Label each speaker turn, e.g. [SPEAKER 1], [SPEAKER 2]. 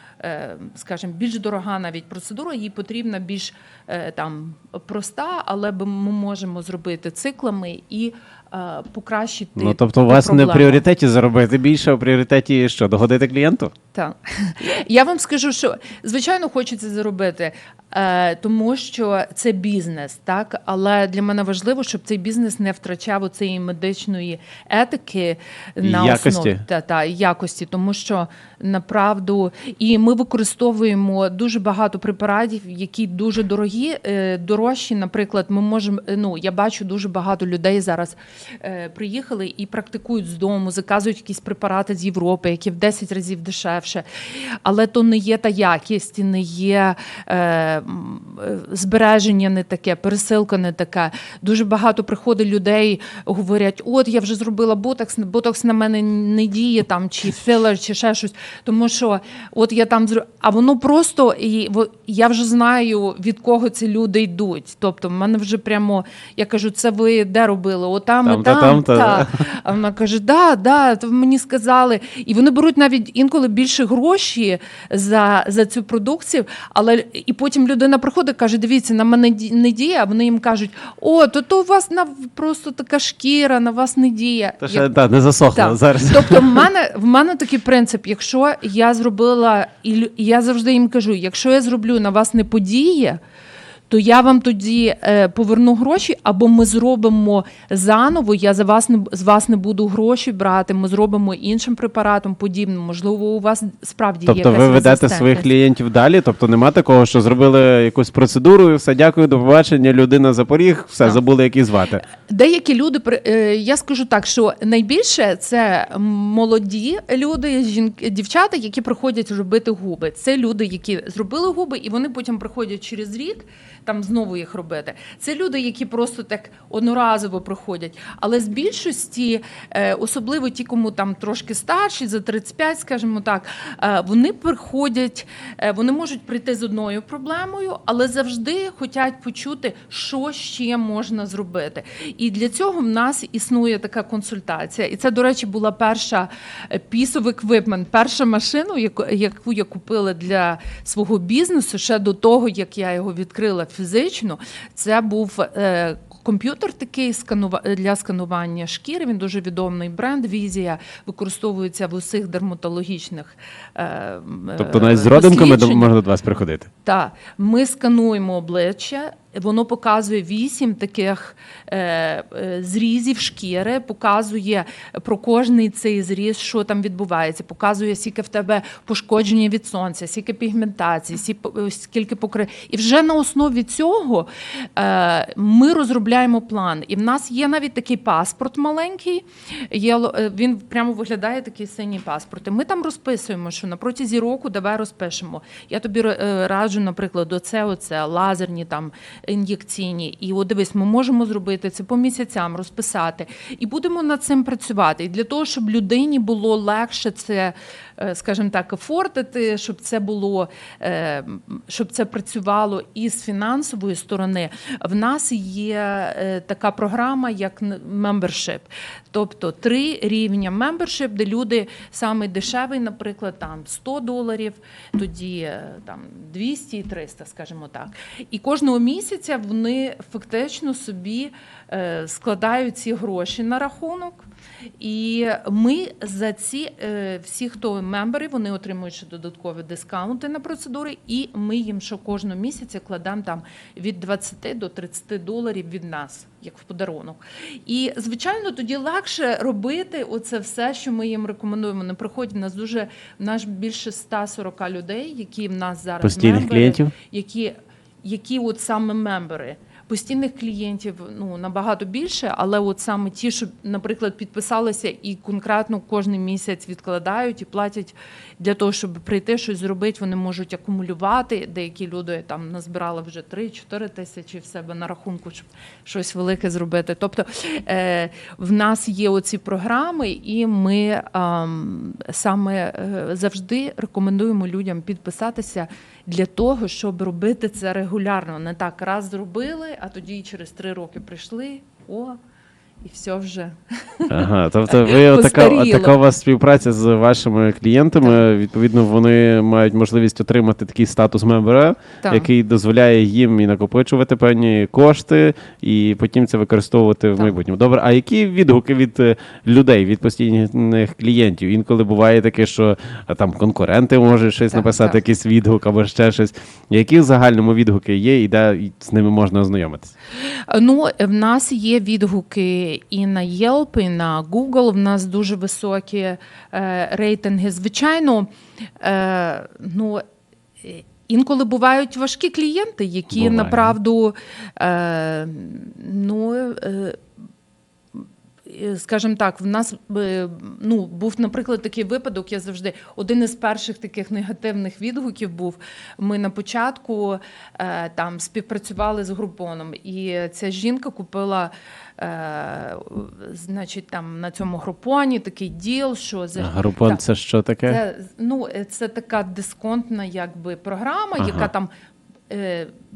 [SPEAKER 1] е, Скажімо, більш дорога навіть процедура, їй потрібна більш е, там проста, але ми можемо зробити циклами і покращити.
[SPEAKER 2] Ну тобто, у
[SPEAKER 1] вас
[SPEAKER 2] вас не в пріоритеті заробити більше, а в пріоритеті що, догодити клієнту?
[SPEAKER 1] Так. Я вам скажу, що звичайно хочеться заробити, е, тому що це бізнес, так? Але для мене важливо, щоб цей бізнес не втрачав оцієї медичної етики на
[SPEAKER 2] якості.
[SPEAKER 1] основі та, та, якості, тому що направду і ми використовуємо дуже багато препаратів, які дуже дорогі, е, дорожчі. Наприклад, ми можемо. е, Ну я бачу дуже багато людей зараз е, приїхали і практикують з дому, заказують якісь препарати з Європи, які в 10 разів дешевше. Але то не є та якість, не є е, збереження не таке, пересилка не така. Дуже багато приходить людей, говорять: от я вже зробила ботокс, ботокс на мене не діє там, чи філер, чи ще щось. Тому що от я там зро... а воно просто і я вже знаю від кого ці люди йдуть. Тобто, в мене вже прямо я кажу, це ви де робили? Отам
[SPEAKER 2] Там
[SPEAKER 1] і
[SPEAKER 2] та,
[SPEAKER 1] там.
[SPEAKER 2] там та.
[SPEAKER 1] та. А вона каже: да, да, то мені сказали. І вони беруть навіть інколи більше гроші за, за цю продукцію, але і потім людина приходить каже: дивіться, на мене не діє, а вони їм кажуть: о, то, то у вас на просто така шкіра, на вас не діє.
[SPEAKER 2] Та
[SPEAKER 1] Я-
[SPEAKER 2] ще та, не засохло
[SPEAKER 1] так.
[SPEAKER 2] зараз.
[SPEAKER 1] Тобто, в мене в мене такий принцип: якщо я зробила, і я завжди їм кажу: якщо я зроблю на вас не подіє. То я вам тоді е, поверну гроші, або ми зробимо заново. Я за вас не з вас не буду гроші брати. Ми зробимо іншим препаратом подібним. Можливо, у вас справді є
[SPEAKER 2] Тобто ви ведете своїх клієнтів далі? Тобто нема такого, що зробили якусь процедуру, і все, дякую, до побачення, людина за поріг, все,
[SPEAKER 1] Так.
[SPEAKER 2] забули, як її звати.
[SPEAKER 1] Деякі люди е, я скажу так, що найбільше це молоді люди, жінки, дівчата, які приходять робити губи. Це люди, які зробили губи, і вони потім приходять через рік. Там знову їх робити. Це люди, які просто так одноразово приходять. Але з більшості, е, особливо ті, кому там трошки старші, за 35, скажімо так, е, вони приходять, е, вони можуть прийти з одною проблемою, але завжди хочуть почути, що ще можна зробити. І для цього в нас існує така консультація. І це, до речі, була перша piece of equipment, перша машина, яку я купила для свого бізнесу ще до того, як я його відкрила фізично. Це був. е, Комп'ютер такий для сканування шкіри. Він дуже відомий бренд. Візія використовується в усіх дерматологічних. е,
[SPEAKER 2] Тобто навіть з
[SPEAKER 1] е,
[SPEAKER 2] родинками можна до вас приходити.
[SPEAKER 1] Так, ми скануємо обличчя. Воно показує вісім таких е, е, зрізів шкіри, показує про кожний цей зріз, що там відбувається, показує, скільки в тебе пошкодження від сонця, скільки пігментації, е, скільки покри. І вже на основі цього ми розробляємо план. І в нас є навіть такий паспорт маленький. Він прямо виглядає такий синій паспорт. І ми там розписуємо, що на протязі року давай розпишемо. Я тобі раджу, наприклад, оце, оце, лазерні там ін'єкційні. І от дивись, ми можемо зробити це по місяцям, розписати. І будемо над цим працювати. І для того, щоб людині було легше це скажімо так, ефортити, щоб це було, е, щоб це працювало і з фінансової сторони. В нас є е, така програма, як membership. Тобто три рівня membership, де люди саме дешевий, наприклад, там 100 доларів, тоді е, там 200 і 300, скажімо так. І кожного місяця вони фактично собі е, складають ці гроші на рахунок. І ми за ці е, всі, хто мембери, вони отримують ще додаткові дискаунти на процедури, і ми їм що кожного місяця кладемо там від 20 до 30 доларів від нас, як в подарунок. І звичайно, тоді легше робити оце все, що ми їм рекомендуємо. Не приходять нас дуже в нас більше 140 людей, які в нас зараз мембери, які, які от саме мембери. Постійних клієнтів ну набагато більше, але от саме ті, що, наприклад, підписалися і конкретно кожен місяць відкладають і платять для того, щоб прийти щось зробити, вони можуть акумулювати. Деякі люди там назбирали вже 3-4 тисячі в себе на рахунку, щоб щось велике зробити. Тобто е, в нас є оці програми, і ми ем, саме е, завжди рекомендуємо людям підписатися для того, щоб робити це регулярно. Не так раз зробили, а тоді через три роки прийшли. О, і все вже.
[SPEAKER 2] Ага, тобто ви
[SPEAKER 1] Постаріло.
[SPEAKER 2] така у вас співпраця з вашими клієнтами. Відповідно, вони мають можливість отримати такий статус мембера,
[SPEAKER 1] Так.
[SPEAKER 2] який дозволяє їм і накопичувати певні кошти, і потім це використовувати в
[SPEAKER 1] Так.
[SPEAKER 2] майбутньому. Добре, а які відгуки від е, людей, від постійних клієнтів? Інколи буває таке, що а, там конкуренти можуть щось
[SPEAKER 1] Так,
[SPEAKER 2] написати,
[SPEAKER 1] так.
[SPEAKER 2] якийсь відгук або ще щось. Які в загальному відгуки є, і де з ними можна ознайомитися?
[SPEAKER 1] Ну, в нас є відгуки і на Yelp, і на Google. В нас дуже високі е, рейтинги. Звичайно, е, ну. Інколи бувають важкі клієнти, які
[SPEAKER 2] Буває.
[SPEAKER 1] направду е, ну, скажімо так, в нас е, ну, був, наприклад, такий випадок. Я завжди один із перших таких негативних відгуків був. Ми на початку е, там співпрацювали з Групоном, і ця жінка купила. Е, значить, там на цьому групоні такий діл, що за
[SPEAKER 2] Групон, це що таке?
[SPEAKER 1] це, ну, е, це така дисконтна якби, програма,
[SPEAKER 2] Ага.
[SPEAKER 1] яка там. Е,